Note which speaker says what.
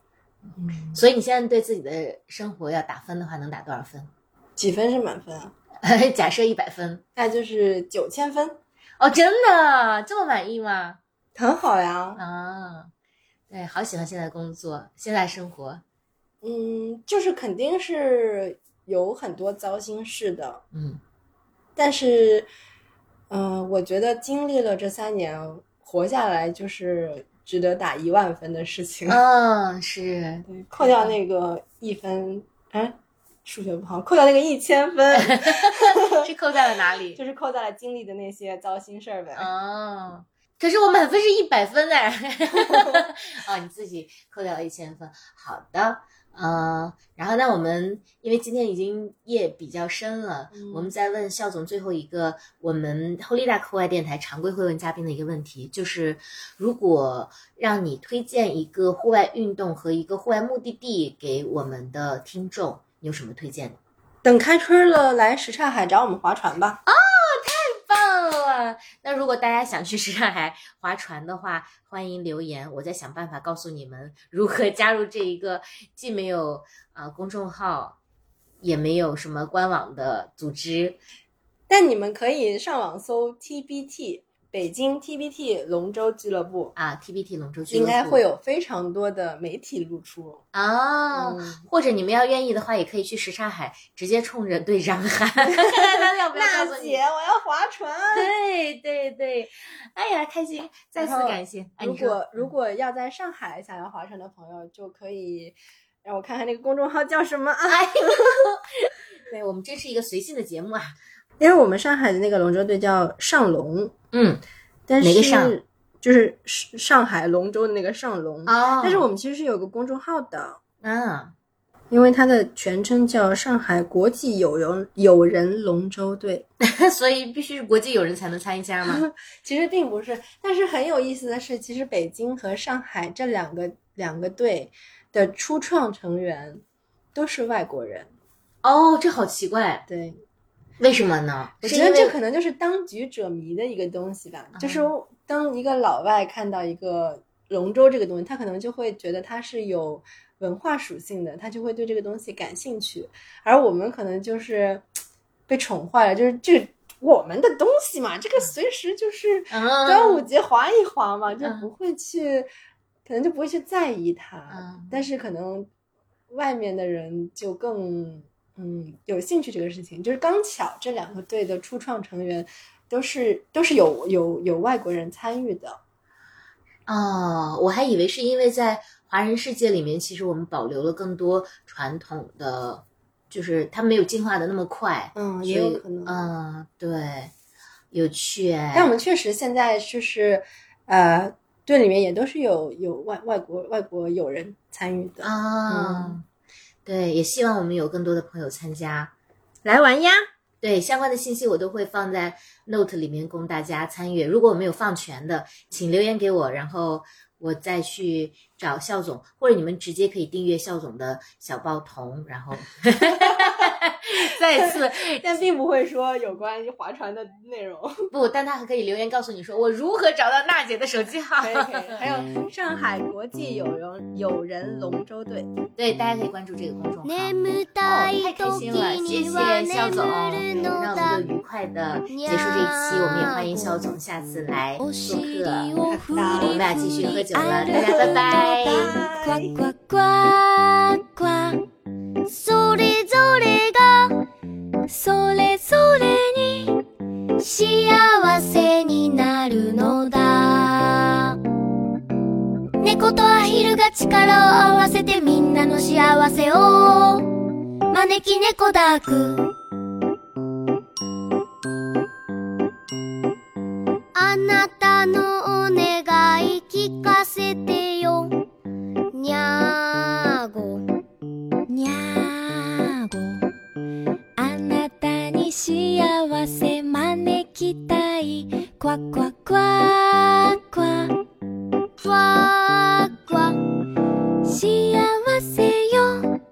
Speaker 1: 嗯
Speaker 2: 所以你现在对自己的生活要打分的话，能打多少分？
Speaker 1: 几分是满分啊？
Speaker 2: 假设一百分，
Speaker 1: 那就是九千分，
Speaker 2: 哦，真的这么满意吗？
Speaker 1: 很好呀。
Speaker 2: 啊，对，好喜欢现在工作，现在生活，
Speaker 1: 嗯，就是肯定是有很多糟心事的，
Speaker 2: 嗯
Speaker 1: 但是，嗯、我觉得经历了这三年，活下来就是值得打一万分的事情。
Speaker 2: 嗯、是，
Speaker 1: 对，扣掉那个一分，哎，数学不好，扣掉那个一千分，
Speaker 2: 是扣在了哪里？
Speaker 1: 就是扣在了经历的那些糟心事儿呗。
Speaker 2: 哦，可是我满分是一百 分哎，哦，你自己扣掉了一千分，好的，呃，然后那我们因为今天已经夜比较深了，
Speaker 1: 嗯
Speaker 2: 我们再问校总最后一个我们 Holiday 课外电台常规会问嘉宾的一个问题，就是如果让你推荐一个户外运动和一个户外目的地给我们的听众，你有什么推荐？
Speaker 1: 等开春了，来什刹海找我们划船吧。
Speaker 2: 棒了！那如果大家想去什刹海划船的话，欢迎留言，我再想办法告诉你们如何加入这一个既没有啊、呃公众号，也没有什么官网的组织。
Speaker 1: 但你们可以上网搜 TBT 北京 TBT 龙舟俱乐部。
Speaker 2: 啊，TBT 龙舟俱乐
Speaker 1: 应
Speaker 2: 部
Speaker 1: 该会有非常多的媒体露出。
Speaker 2: 啊，
Speaker 1: 嗯
Speaker 2: 或者你们要愿意的话，也可以去什刹海，直接冲着队长 喊，看看他要不要告
Speaker 1: 娜
Speaker 2: 诉
Speaker 1: 姐，
Speaker 2: 你。
Speaker 1: 我要划船。
Speaker 2: 对对对，哎呀，开心！再次
Speaker 1: 然后
Speaker 2: 感谢。哎
Speaker 1: 如
Speaker 2: 你说
Speaker 1: 果如果要在上海想要划船的朋友，就可以让我看看那个公众号叫什么啊？
Speaker 2: 哎呦，对我们真是一个随性的节目啊。
Speaker 1: 因为我们上海的那个龙舟队叫上龙，
Speaker 2: 嗯，
Speaker 1: 但是
Speaker 2: 哪个上
Speaker 1: 就是上海龙舟的那个上龙。
Speaker 2: 哦，
Speaker 1: 但是我们其实是有个公众号的，
Speaker 2: 嗯，
Speaker 1: 因为它的全称叫上海国际友人友人龙舟队。
Speaker 2: 所以必须是国际友人才能参加吗？
Speaker 1: 其实并不是，但是很有意思的是，其实北京和上海这两个两个队的初创成员都是外国人。
Speaker 2: 哦，这好奇怪，
Speaker 1: 对，
Speaker 2: 为什么呢？
Speaker 1: 我
Speaker 2: 是
Speaker 1: 觉得
Speaker 2: 因
Speaker 1: 这
Speaker 2: 为
Speaker 1: 可能就是当局者迷的一个东西吧，就是
Speaker 2: 啊
Speaker 1: 当一个老外看到一个龙舟这个东西，他可能就会觉得它是有文化属性的，他就会对这个东西感兴趣，而我们可能就是被宠坏了，就是这我们的东西嘛，这个随时就是。
Speaker 2: 嗯
Speaker 1: 端午节划一划嘛，就
Speaker 2: 嗯
Speaker 1: 不会去，可能就不会去在意它
Speaker 2: 嗯。
Speaker 1: 但是可能外面的人就更嗯有兴趣这个事情。就是刚巧这两个队的初创成员都是都是有有有外国人参与的，
Speaker 2: 哦，我还以为是因为在华人世界里面，其实我们保留了更多传统的，就是它没有进化的那么快，
Speaker 1: 嗯，
Speaker 2: 所
Speaker 1: 也
Speaker 2: 以
Speaker 1: 有可能。
Speaker 2: 嗯，对，有趣哎，
Speaker 1: 但我们确实现在就是呃。队里面也都是有有外外国外国友人参与的，
Speaker 2: 啊、
Speaker 1: 嗯
Speaker 2: 对，也希望我们有更多的朋友参加。
Speaker 1: 来玩呀！
Speaker 2: 对相关的信息，我都会放在 Note 里面供大家参阅。如果我没有放全的，请留言给我，然后我再去找校总，或者你们直接可以订阅校总的小报童，然 后 再次
Speaker 1: 但并不会说有关于划船的内容。
Speaker 2: 不，但他还可以留言告诉你说我如何找到娜姐的手机号
Speaker 1: 可。以可以，还有上海国际友人友人龙舟队。
Speaker 2: 对，大家可以关注这个公众号。
Speaker 3: 眠た
Speaker 2: 哦，太
Speaker 3: い
Speaker 2: 开
Speaker 3: 時
Speaker 2: 心了，谢谢
Speaker 3: には
Speaker 2: 肖
Speaker 3: 眠
Speaker 2: 总，
Speaker 3: る
Speaker 2: 那
Speaker 3: の
Speaker 2: 我们
Speaker 3: だ
Speaker 2: 就愉快的结束这一期，我们也欢迎肖总下次来做
Speaker 3: お尻
Speaker 2: 客。
Speaker 3: を振り
Speaker 2: 我们俩继续
Speaker 3: 振
Speaker 2: 喝
Speaker 3: り
Speaker 2: 酒了，大家拜
Speaker 3: 歩
Speaker 2: 拜。
Speaker 3: くクワクワクワクワそれぞれがそれぞれに幸せになるのだ猫とアヒルが力を合わせてみんなの幸せを招き猫ダークあなたのお願い聞かせてよ。にゃーご。にゃーご。あなたに幸せ招きたい。クワクワクワ